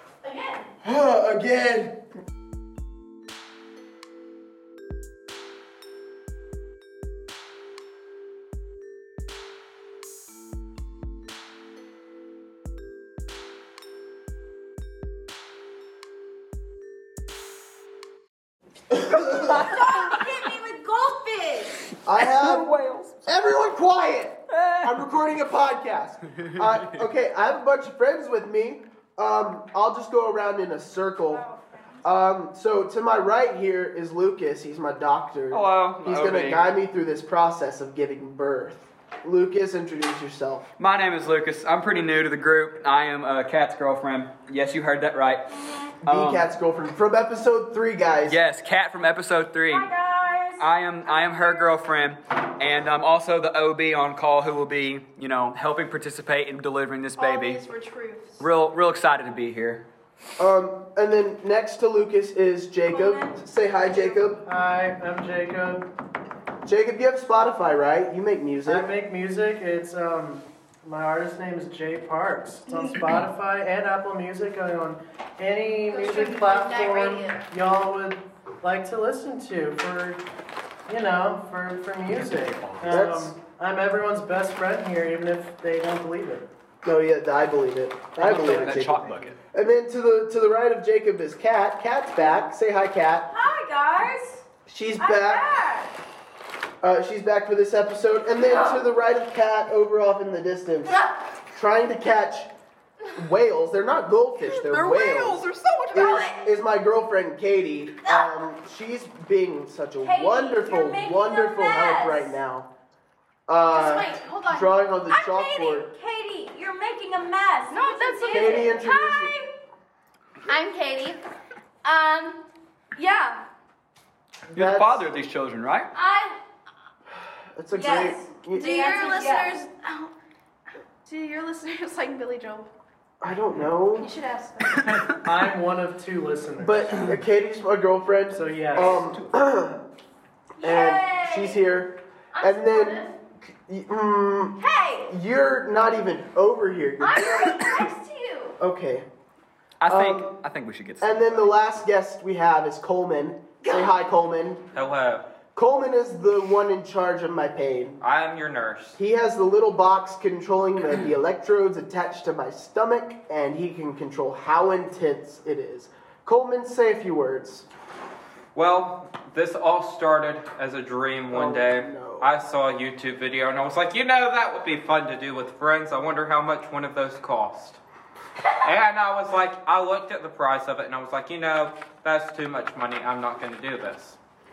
Again. Again. Hit me with goldfish. I have Whales. everyone quiet. I'm recording a podcast. Uh, okay, I have a bunch of friends with me. Um, I'll just go around in a circle. Oh. Um, so to my right here is Lucas. He's my doctor. Hello, He's my gonna OB. guide me through this process of giving birth. Lucas, introduce yourself. My name is Lucas. I'm pretty new to the group. I am uh, Cat's girlfriend. Yes, you heard that right. The Um, cat's girlfriend from episode three, guys. Yes, Cat from episode three. Hi guys. I am I am her girlfriend, and I'm also the OB on call who will be, you know, helping participate in delivering this All baby. these were truths. Real real excited to be here. Um, and then next to Lucas is Jacob. Comment. Say hi, Jacob. Hi, I'm Jacob. Jacob, you have Spotify, right? You make I music. make music. It's um, my artist name is Jay Parks. It's on Spotify and Apple Music. I'm on any Go music stream platform Midnight y'all would like to listen to for, you know, for for music. That's- Um, I'm everyone's best friend here, even if they don't believe it. No, yeah, I believe it. I believe it, Jacob. bucket. And then to the to the right of Jacob is Kat. Kat's back. Say hi, Kat. Hi guys. She's I'm back. back. Uh, she's back for this episode. And then to the right of Kat, over off in the distance, trying to catch whales. They're not goldfish. They're, whales. There's so much Is, is my girlfriend Katie. Um, she's being such a Ah. Katie, wonderful, you're making a wonderful help mess. right now. Just Uh, wait. Hold on. drawing on the I'm chalkboard. Katie. Katie, you're making a mess. No, that's You okay. did Katie, it. introduce Hi. I'm Katie. Um, yeah, You're the That's- father of these children, right? I. That's a Yes. great. Do The your answer is listeners? yes. Oh, do your listeners like Billy Joel? I don't know, You should ask. Them. I'm one of two listeners. but Katie's my girlfriend. so yes. Um, and Yay. she's here. I'm and then, supportive. y- mm, Hey. you're not even over here. You're- I'm right next to you. okay. I think Um, I think we should get And started. then the last guest we have is Coleman. Say hi, Coleman. Hello, Coleman is the one in charge of my pain. I am your nurse. He has the little box controlling the, the electrodes attached to my stomach, and he can control how intense it is. Coleman, say a few words. Well, this all started as a dream one Oh, day. no. I saw a YouTube video and I was like, you know, that would be fun to do with friends. I wonder how much one of those cost. and I was like, I looked at the price of it and I was like, you know, that's too much money. I'm not going to do this.